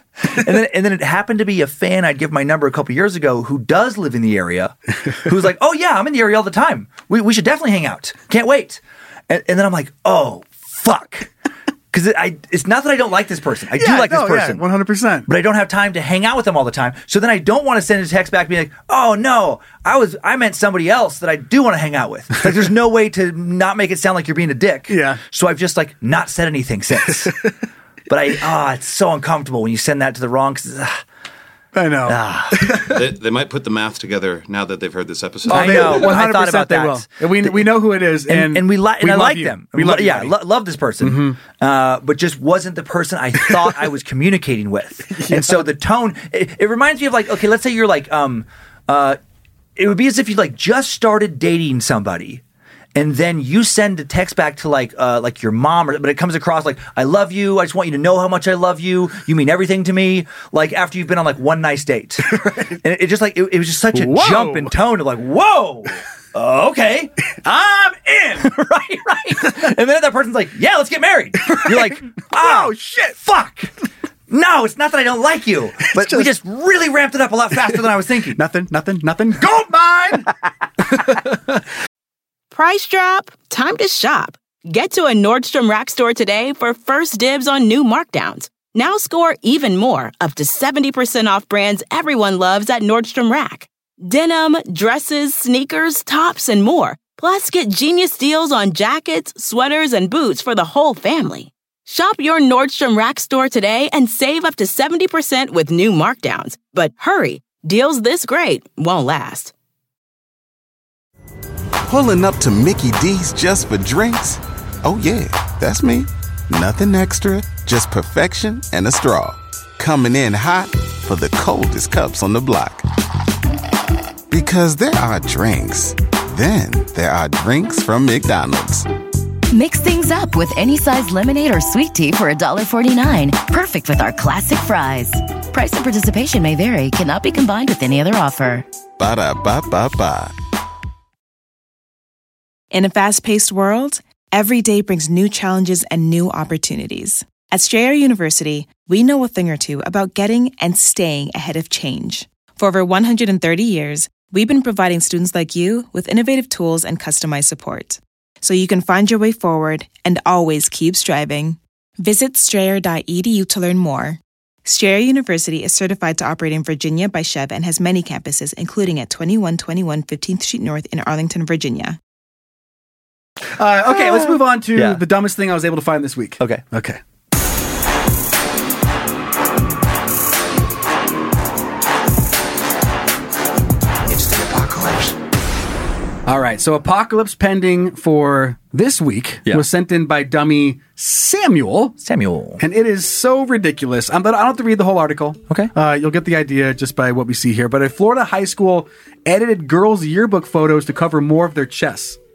and then and then it happened to be a fan I'd give my number a couple years ago who does live in the area, who's like, "Oh yeah, I'm in the area all the time. We we should definitely hang out. Can't wait." And, and then I'm like, "Oh fuck," because it, I it's not that I don't like this person. I do like this person. one hundred percent. but I don't have time to hang out with them all the time. So then I don't want to send a text back being like, "Oh no, I was I meant somebody else that I do want to hang out with." Like there's no way to not make it sound like you're being a dick. Yeah. So I've just like not said anything since. but I ah, it's so uncomfortable when you send that to the wrong. 'cause, ah, I know. they, they might put the math together now that they've heard this episode. I know. I thought about they that. will. And we we know who it is, and, and and we, li- and I love like you. them. We Lo- love you, yeah, buddy. Mm-hmm. lo- love this person, uh, but just wasn't the person I thought I was communicating with. And so the tone, it, it reminds me of like, okay, let's say you're like, um, uh, it would be as if you like just started dating somebody. And then you send a text back to like uh, like your mom, or, but it comes across like I love you. I just want you to know how much I love you. You mean everything to me. Like after you've been on like one nice date, and it, it just like it, it was just such a Whoa. jump in tone of like whoa, uh, okay, I'm in. right, right. And then that person's like, yeah, let's get married. You're like, oh, shit, fuck. No, it's not that I don't like you, but we just- just really ramped it up a lot faster than I was thinking. nothing, nothing, nothing. Gold mine. Price drop? Time to shop. Get to a Nordstrom Rack store today for first dibs on new markdowns. Now score even more, up to 70% off brands everyone loves at Nordstrom Rack. Denim, dresses, sneakers, tops, and more. Plus, get genius deals on jackets, sweaters, and boots for the whole family. Shop your Nordstrom Rack store today and save up to 70% with new markdowns. But hurry, deals this great won't last. Pulling up to Mickey D's just for drinks? Oh, yeah, that's me. Nothing extra, just perfection and a straw. Coming in hot for the coldest cups on the block. Because there are drinks, then there are drinks from McDonald's. Mix things up with any size lemonade or sweet tea for $1.49. Perfect with our classic fries. Price and participation may vary, cannot be combined with any other offer. Ba da ba ba ba. In a fast paced world, every day brings new challenges and new opportunities. At Strayer University, we know a thing or two about getting and staying ahead of change. For over 130 years, we've been providing students like you with innovative tools and customized support. So you can find your way forward and always keep striving. Visit strayer.edu to learn more. Strayer University is certified to operate in Virginia by Chev and has many campuses, including at 2121 15th Street North in Arlington, Virginia. Uh, okay, let's move on to Yeah. the dumbest thing I was able to find this week. Okay. Okay. It's the apocalypse. All right. So, Apocalypse Pending for this week Yeah. was sent in by dummy Samuel. Samuel. And it is so ridiculous. I'm, but I don't have to read the whole article. Okay. Uh, you'll get the idea just by what we see here. But a Florida high school edited girls' yearbook photos to cover more of their chests.